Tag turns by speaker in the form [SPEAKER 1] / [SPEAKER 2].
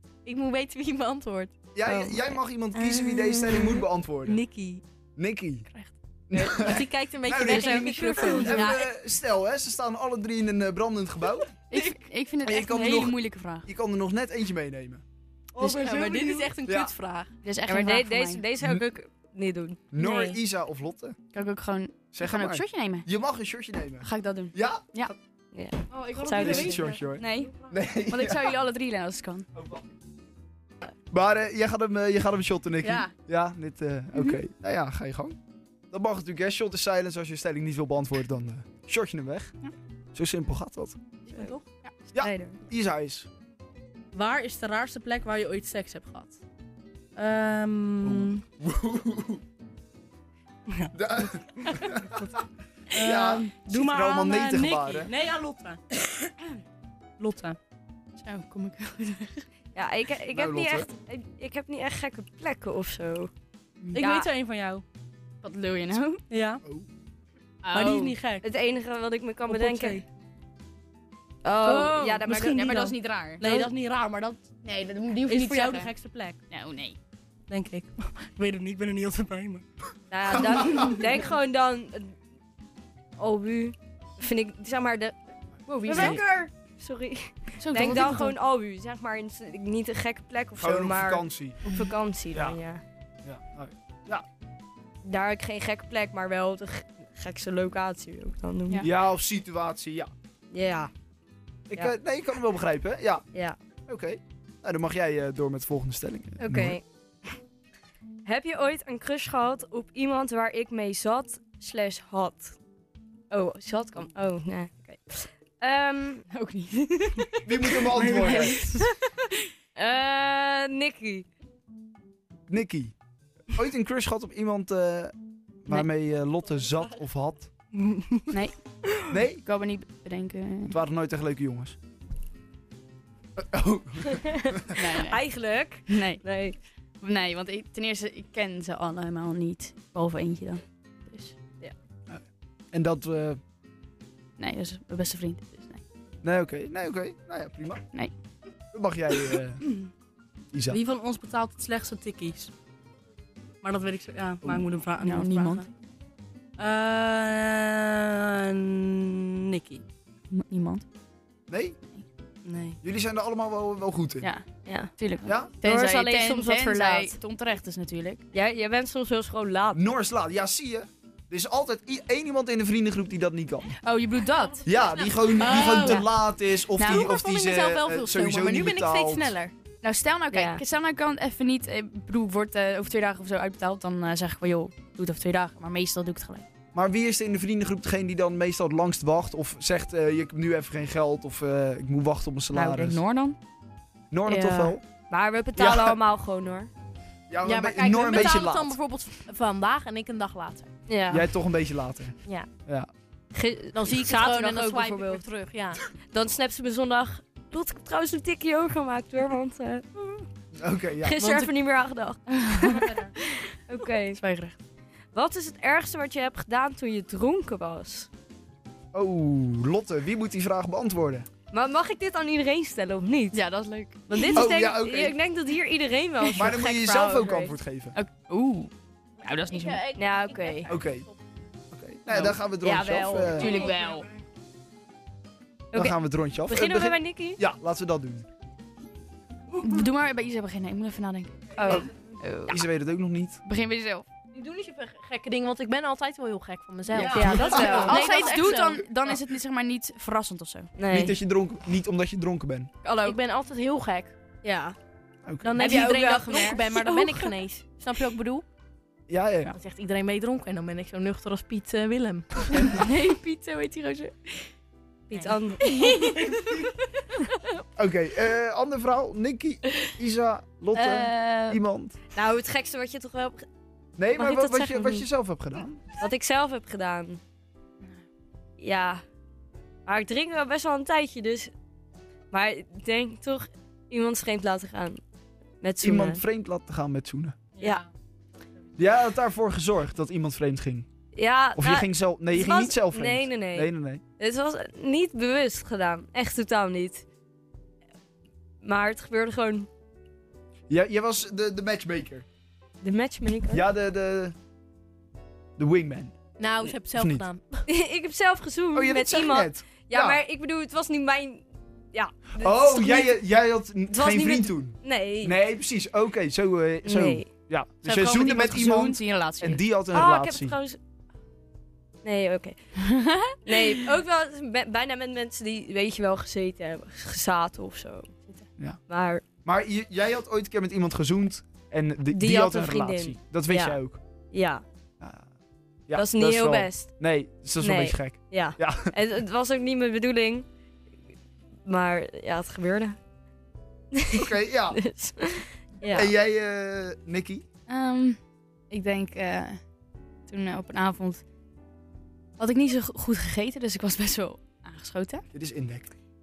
[SPEAKER 1] Ik moet weten wie beantwoordt.
[SPEAKER 2] Jij,
[SPEAKER 1] Oh.
[SPEAKER 2] jij mag iemand kiezen wie deze stelling moet beantwoorden.
[SPEAKER 1] Nikki.
[SPEAKER 2] Nicky.
[SPEAKER 1] Want die kijkt een beetje
[SPEAKER 2] Nou,
[SPEAKER 1] weg
[SPEAKER 2] Nicky,
[SPEAKER 1] in de microfoon.
[SPEAKER 2] Even,
[SPEAKER 1] Ja,
[SPEAKER 2] eh, stel, hè, ze staan alle drie in een eh, brandend gebouw.
[SPEAKER 3] Ik, ik vind het
[SPEAKER 2] Je
[SPEAKER 3] echt
[SPEAKER 2] kan er
[SPEAKER 3] een hele
[SPEAKER 2] nog- Oh,
[SPEAKER 3] moeilijke vraag.
[SPEAKER 2] Je kan er nog net eentje meenemen.
[SPEAKER 1] dus, ja, maar dit is echt een
[SPEAKER 2] Ja.
[SPEAKER 1] kutvraag.
[SPEAKER 3] Dit is echt
[SPEAKER 4] Ja, maar
[SPEAKER 3] geen
[SPEAKER 4] de-
[SPEAKER 3] vraag voor
[SPEAKER 4] deze,
[SPEAKER 3] mij.
[SPEAKER 4] deze zou ik ook niet doen.
[SPEAKER 2] Noor,
[SPEAKER 1] Nee.
[SPEAKER 2] Isa of Lotte?
[SPEAKER 3] Kan ik ook gewoon...
[SPEAKER 2] Zeg
[SPEAKER 3] Gaan
[SPEAKER 2] het
[SPEAKER 3] ook een
[SPEAKER 2] maar.
[SPEAKER 3] shotje nemen?
[SPEAKER 2] Je mag een shortje nemen.
[SPEAKER 3] Ga ik dat doen?
[SPEAKER 2] Ja?
[SPEAKER 3] Oh, ik
[SPEAKER 2] Dit
[SPEAKER 4] Zou
[SPEAKER 1] dus-
[SPEAKER 4] ik
[SPEAKER 2] is een
[SPEAKER 4] niet.
[SPEAKER 2] shortje hoor.
[SPEAKER 3] Nee.
[SPEAKER 2] Nee.
[SPEAKER 3] Want ik zou jullie alle drie lenen als het kan.
[SPEAKER 2] Maar eh, jij gaat hem, eh, jij gaat hem shotten, Nicky.
[SPEAKER 3] Ja.
[SPEAKER 2] Ja, dit, eh, oké. Nou ja, ga je gang. Dat mag natuurlijk, hè. Shot is silence. Als je je stelling niet wil beantwoorden, dan eh short je hem weg.
[SPEAKER 3] Ja.
[SPEAKER 2] Zo simpel gaat dat.
[SPEAKER 1] toch?
[SPEAKER 2] Ja.
[SPEAKER 4] Strijder.
[SPEAKER 2] Isa is.
[SPEAKER 5] Waar is de raarste plek waar je ooit seks hebt gehad? Ehm,
[SPEAKER 2] Oeh. Da- Ja,
[SPEAKER 5] ehm,
[SPEAKER 2] zit
[SPEAKER 5] doe maar
[SPEAKER 2] er allemaal
[SPEAKER 5] aan,
[SPEAKER 2] nee
[SPEAKER 5] eh,
[SPEAKER 2] te
[SPEAKER 5] Nicky.
[SPEAKER 2] gebaren.
[SPEAKER 5] Nee, aan Lotte. Lotte.
[SPEAKER 3] Zo, kom ik
[SPEAKER 4] Ja, ik, ik, heb niet
[SPEAKER 2] Lotte.
[SPEAKER 4] echt, ik, ik heb niet echt gekke plekken of zo.
[SPEAKER 5] Ik weet er een van jou.
[SPEAKER 3] Wat lul je nou?
[SPEAKER 5] Ja.
[SPEAKER 2] Oh,
[SPEAKER 5] Maar die is niet gek.
[SPEAKER 4] Het enige wat ik me kan
[SPEAKER 5] Op
[SPEAKER 4] bedenken.
[SPEAKER 5] opzij.
[SPEAKER 4] Oh,
[SPEAKER 5] Oh,
[SPEAKER 4] ja, dat, maar
[SPEAKER 5] misschien niet
[SPEAKER 4] dat-
[SPEAKER 3] maar
[SPEAKER 5] dan.
[SPEAKER 3] dat is niet raar. Oh.
[SPEAKER 5] Nee, dat is niet raar, maar dat
[SPEAKER 3] Nee, dat hoef- die hoef je
[SPEAKER 5] is
[SPEAKER 3] niet
[SPEAKER 5] voor
[SPEAKER 3] te
[SPEAKER 5] jou de
[SPEAKER 3] zeggen.
[SPEAKER 5] gekste plek,
[SPEAKER 3] Nou, nee.
[SPEAKER 5] denk ik. ik weet het niet, ik ben er niet altijd bij me.
[SPEAKER 4] Nou ja, dan, denk gewoon dan. eh, Albu. Vind ik, zeg maar, de.
[SPEAKER 3] Wow, wie is dat?
[SPEAKER 4] Lekker! Sorry.
[SPEAKER 3] Zo,
[SPEAKER 4] Denk
[SPEAKER 3] Oh, dat
[SPEAKER 4] dan
[SPEAKER 3] was
[SPEAKER 4] gewoon Albu. Zeg maar, het is niet een gekke plek of
[SPEAKER 2] Gewoon
[SPEAKER 4] zo,
[SPEAKER 2] op
[SPEAKER 4] maar
[SPEAKER 2] vakantie.
[SPEAKER 4] op vakantie dan, ja.
[SPEAKER 2] Ja.
[SPEAKER 4] Daar heb ik geen gekke plek, maar wel de g- gekste locatie ook dan noemen.
[SPEAKER 3] Ja.
[SPEAKER 4] Ja.
[SPEAKER 2] ja, of situatie, ja.
[SPEAKER 4] ja,
[SPEAKER 2] Ik,
[SPEAKER 4] Ja.
[SPEAKER 2] eh, nee, ik kan hem wel begrijpen, hè? Ja, oké. Nou, dan mag jij eh, door met de volgende stelling. eh,
[SPEAKER 4] Oké.
[SPEAKER 2] Noor.
[SPEAKER 4] Heb je ooit een crush gehad op iemand waar ik mee zat slash had? Oh, zat kan. Oh, nee. Oké. Ehm,
[SPEAKER 3] het. Ook niet.
[SPEAKER 2] Wie moet hem beantwoorden?
[SPEAKER 4] eh, Nicky.
[SPEAKER 2] Nicky. Ooit een crush gehad op iemand eh, waarmee eh, Lotte zat of had?
[SPEAKER 3] Nee.
[SPEAKER 2] Nee?
[SPEAKER 3] Ik kan me niet bedenken.
[SPEAKER 2] Het waren nooit echt leuke jongens. Eh, oh.
[SPEAKER 3] Nee, nee.
[SPEAKER 4] Eigenlijk.
[SPEAKER 3] Nee,
[SPEAKER 4] Nee.
[SPEAKER 3] nee want ik, ten eerste, ik ken ze allemaal niet. Behalve eentje dan.
[SPEAKER 4] Dus,
[SPEAKER 2] En dat... eh,
[SPEAKER 3] Nee, dat is mijn beste vriend. Dus nee.
[SPEAKER 2] nee, oké. Nee, oké. Nou ja, prima.
[SPEAKER 3] Nee.
[SPEAKER 2] Dan mag jij, eh, Isa.
[SPEAKER 5] Wie van ons betaalt het slechtste tikkies? Maar dat weet ik zo. Ja, maar ik moet hem vragen. aan
[SPEAKER 3] Nou,
[SPEAKER 5] iemand vragen. Eh, Nicky.
[SPEAKER 3] M- Niemand.
[SPEAKER 2] Nee?
[SPEAKER 3] Nee.
[SPEAKER 2] Jullie zijn er allemaal wel, wel goed in.
[SPEAKER 3] Ja,
[SPEAKER 4] Ja.
[SPEAKER 3] tuurlijk.
[SPEAKER 2] Ja?
[SPEAKER 4] Doris
[SPEAKER 3] Tenzij-
[SPEAKER 4] alleen
[SPEAKER 3] ten-
[SPEAKER 4] soms wat
[SPEAKER 3] tenzij
[SPEAKER 4] verlaat.
[SPEAKER 3] het onterecht is natuurlijk.
[SPEAKER 4] Jij, jij bent soms wel eens gewoon laat.
[SPEAKER 2] Noorslaan. Ja, zie je? Er is altijd i- één iemand in de vriendengroep die dat niet kan.
[SPEAKER 3] Oh, je bedoelt dat?
[SPEAKER 2] Ja, die gewoon, die
[SPEAKER 3] Oh.
[SPEAKER 2] gewoon te
[SPEAKER 3] Ja.
[SPEAKER 2] laat is. Of
[SPEAKER 3] Nou,
[SPEAKER 2] die,
[SPEAKER 1] Vroeger
[SPEAKER 2] of
[SPEAKER 1] vond
[SPEAKER 2] die
[SPEAKER 1] ik
[SPEAKER 2] ze
[SPEAKER 1] mezelf wel
[SPEAKER 2] eh,
[SPEAKER 1] veel
[SPEAKER 2] sowieso
[SPEAKER 1] sneller, maar nu
[SPEAKER 2] niet
[SPEAKER 1] ben ik steeds
[SPEAKER 2] betaalt.
[SPEAKER 1] sneller.
[SPEAKER 3] Nou, stel nou, kijk,
[SPEAKER 4] Ja.
[SPEAKER 3] stel nou ik kan het even niet, ik bedoel, wordt eh, over twee dagen of zo uitbetaald, dan eh, zeg ik wel, joh, doe het over twee dagen. Maar meestal doe ik het gelijk.
[SPEAKER 2] Maar wie is er in de vriendengroep degene die dan meestal het langst wacht? Of zegt, eh, ik heb nu even geen geld. Of eh, ik moet wachten op mijn
[SPEAKER 3] Nou, ik denk
[SPEAKER 2] salaris.
[SPEAKER 3] Noor dan.
[SPEAKER 2] Noorda
[SPEAKER 3] Ja.
[SPEAKER 2] toch wel?
[SPEAKER 4] Maar we betalen
[SPEAKER 2] Ja.
[SPEAKER 4] allemaal gewoon hoor.
[SPEAKER 2] Ja,
[SPEAKER 1] Ja, maar kijk,
[SPEAKER 2] Noor
[SPEAKER 1] we
[SPEAKER 2] een beetje
[SPEAKER 1] betalen het dan
[SPEAKER 2] laat.
[SPEAKER 1] bijvoorbeeld v- vandaag en ik een dag later.
[SPEAKER 4] Ja.
[SPEAKER 2] Jij toch een beetje later.
[SPEAKER 4] Ge-
[SPEAKER 1] Dan zie ik het
[SPEAKER 4] Zaterdag
[SPEAKER 1] gewoon en dan
[SPEAKER 4] ook
[SPEAKER 1] swipe ik weer
[SPEAKER 4] bijvoorbeeld.
[SPEAKER 1] terug. Ja.
[SPEAKER 4] Dan snapt ze me zondag. Lot, ik heb trouwens een tikje hoger gemaakt hoor, want eh
[SPEAKER 2] Oké, ja.
[SPEAKER 4] gisteren
[SPEAKER 3] want
[SPEAKER 4] even niet meer aan gedacht. Oké.
[SPEAKER 3] Zwijgerecht.
[SPEAKER 4] Wat is het ergste wat je hebt gedaan toen je dronken was?
[SPEAKER 2] Oh, Lotte, wie moet die vraag beantwoorden?
[SPEAKER 4] Maar mag ik dit aan iedereen stellen of niet?
[SPEAKER 3] Ja, dat is leuk.
[SPEAKER 4] Want dit is
[SPEAKER 2] Oh,
[SPEAKER 4] denk
[SPEAKER 2] ja,
[SPEAKER 4] ik-
[SPEAKER 2] oké.
[SPEAKER 4] ik denk dat hier iedereen wel.
[SPEAKER 2] Maar dan moet je jezelf ook antwoord geven.
[SPEAKER 3] Oeh. Nou, dat is niet zo.
[SPEAKER 1] Ik, eh, ik-
[SPEAKER 4] Ja,
[SPEAKER 1] ik-
[SPEAKER 4] oké.
[SPEAKER 1] ik-
[SPEAKER 2] Oké. Oké. Nou ja, dan gaan we het rondje
[SPEAKER 4] Jawel.
[SPEAKER 2] af. eh,
[SPEAKER 3] Tuurlijk wel.
[SPEAKER 2] dan
[SPEAKER 4] Oké.
[SPEAKER 2] gaan we het rondje af.
[SPEAKER 4] Beginnen
[SPEAKER 2] Eh,
[SPEAKER 4] we bij
[SPEAKER 2] begin-
[SPEAKER 4] Nicky?
[SPEAKER 2] Ja, laten we dat doen.
[SPEAKER 3] Doe maar bij Isa beginnen, ik moet even nadenken.
[SPEAKER 4] Oh.
[SPEAKER 2] Ja. weet het ook nog niet.
[SPEAKER 3] Begin bij jezelf.
[SPEAKER 1] Ik doe niet zoveel gekke dingen, want ik ben altijd wel heel gek van mezelf.
[SPEAKER 4] Ja, dat wel.
[SPEAKER 1] Ja.
[SPEAKER 3] Als
[SPEAKER 1] Nee,
[SPEAKER 3] zij
[SPEAKER 1] dat
[SPEAKER 3] iets
[SPEAKER 1] is
[SPEAKER 3] doet,
[SPEAKER 1] echt zo.
[SPEAKER 3] dan, dan is het niet, zeg maar, niet verrassend of zo.
[SPEAKER 4] Nee.
[SPEAKER 2] Niet, dat je dronken, niet omdat je dronken bent.
[SPEAKER 3] Hallo.
[SPEAKER 1] Ik ben altijd heel gek.
[SPEAKER 5] Ja.
[SPEAKER 2] Oké.
[SPEAKER 1] Dan
[SPEAKER 3] Heb
[SPEAKER 1] denkt
[SPEAKER 3] jij ook
[SPEAKER 1] iedereen
[SPEAKER 3] wel
[SPEAKER 1] dat ik dronken
[SPEAKER 3] gemerkt?
[SPEAKER 1] ben, maar dan ben ik geen eens. Snap je wat ik bedoel?
[SPEAKER 2] Ja, ja, ja.
[SPEAKER 1] Dan zegt iedereen mee dronken en dan ben ik zo nuchter als Piet eh, Willem.
[SPEAKER 3] Nee, Piet, zo heet die roze.
[SPEAKER 4] Niet anders.
[SPEAKER 2] Oké, eh, ander verhaal. Nicky, Isa, Lotte,
[SPEAKER 3] Eh,
[SPEAKER 2] iemand.
[SPEAKER 4] nou, het gekste wat je toch wel. hebt ge-
[SPEAKER 2] Nee, maar
[SPEAKER 4] ik
[SPEAKER 2] wat,
[SPEAKER 4] dat
[SPEAKER 2] wat,
[SPEAKER 4] zeggen
[SPEAKER 2] je,
[SPEAKER 4] of
[SPEAKER 2] wat
[SPEAKER 4] niet?
[SPEAKER 2] je zelf hebt gedaan.
[SPEAKER 4] Wat ik zelf heb gedaan. Ja. Maar ik drink wel best wel een tijdje, dus. Maar ik denk toch iemand vreemd laten gaan. Met zoenen.
[SPEAKER 2] Iemand vreemd laten gaan met zoenen.
[SPEAKER 4] Ja.
[SPEAKER 2] Dus Jij had daarvoor gezorgd dat iemand vreemd ging.
[SPEAKER 4] Ja,
[SPEAKER 2] Of
[SPEAKER 4] nou,
[SPEAKER 2] je ging zelf... Nee,
[SPEAKER 4] het
[SPEAKER 2] je ging
[SPEAKER 4] was-
[SPEAKER 2] niet zelf vreemd.
[SPEAKER 4] Nee, nee, nee.
[SPEAKER 2] Nee, nee, nee.
[SPEAKER 4] Het was niet bewust gedaan. Echt totaal niet. Maar het gebeurde gewoon.
[SPEAKER 2] Jij, jij was de, de matchmaker.
[SPEAKER 4] De matchmaker.
[SPEAKER 2] Ja, de... De, de wingman.
[SPEAKER 1] Nou, ze hebben het zelf
[SPEAKER 2] Of niet?
[SPEAKER 1] gedaan.
[SPEAKER 4] ik heb zelf gezoend
[SPEAKER 2] Oh, je
[SPEAKER 4] met
[SPEAKER 2] bent
[SPEAKER 4] iemand.
[SPEAKER 2] net.
[SPEAKER 4] Ja,
[SPEAKER 2] Ja.
[SPEAKER 4] maar ik bedoel, het was niet mijn. Ja. het is
[SPEAKER 2] Oh,
[SPEAKER 4] toch
[SPEAKER 2] jij,
[SPEAKER 4] niet-
[SPEAKER 2] jij had n-
[SPEAKER 4] was
[SPEAKER 2] geen
[SPEAKER 4] niet
[SPEAKER 2] vriend
[SPEAKER 4] met-
[SPEAKER 2] toen.
[SPEAKER 4] Nee.
[SPEAKER 2] Nee, precies. Oké, zo, eh, zo.
[SPEAKER 4] Nee.
[SPEAKER 2] Ja.
[SPEAKER 3] Zij
[SPEAKER 2] Dus jij
[SPEAKER 3] heeft gewoon
[SPEAKER 2] zoende met iemand
[SPEAKER 3] gezoend in je relatie.
[SPEAKER 2] en die had een
[SPEAKER 4] Oh, ik heb het
[SPEAKER 2] relatie.
[SPEAKER 4] trouwens. Nee, oké. Nee, ook wel be- bijna met mensen die, weet je wel, gezeten hebben. Gezaten of zo.
[SPEAKER 2] Ja.
[SPEAKER 4] Maar
[SPEAKER 2] Maar j- jij had ooit een keer met iemand gezoend en de- die,
[SPEAKER 4] had
[SPEAKER 2] had,
[SPEAKER 4] een
[SPEAKER 2] een,
[SPEAKER 4] vriendin.
[SPEAKER 2] relatie. Dat wist
[SPEAKER 4] Ja.
[SPEAKER 2] jij ook.
[SPEAKER 4] ja,
[SPEAKER 2] Ja. Ja,
[SPEAKER 4] dat is niet heel
[SPEAKER 2] wel-
[SPEAKER 4] best.
[SPEAKER 2] Nee, dus dat is wel
[SPEAKER 4] Nee.
[SPEAKER 2] een beetje gek.
[SPEAKER 4] Ja.
[SPEAKER 2] Ja.
[SPEAKER 4] En het was ook niet mijn bedoeling. Maar ja, het gebeurde.
[SPEAKER 2] Oké, ja.
[SPEAKER 4] Dus, ja.
[SPEAKER 2] En jij, eh, Nicky?
[SPEAKER 3] Ehm, ik denk, eh, toen eh, op een avond had ik niet zo go- goed gegeten, dus ik was best wel aangeschoten.
[SPEAKER 2] Dit is indekken.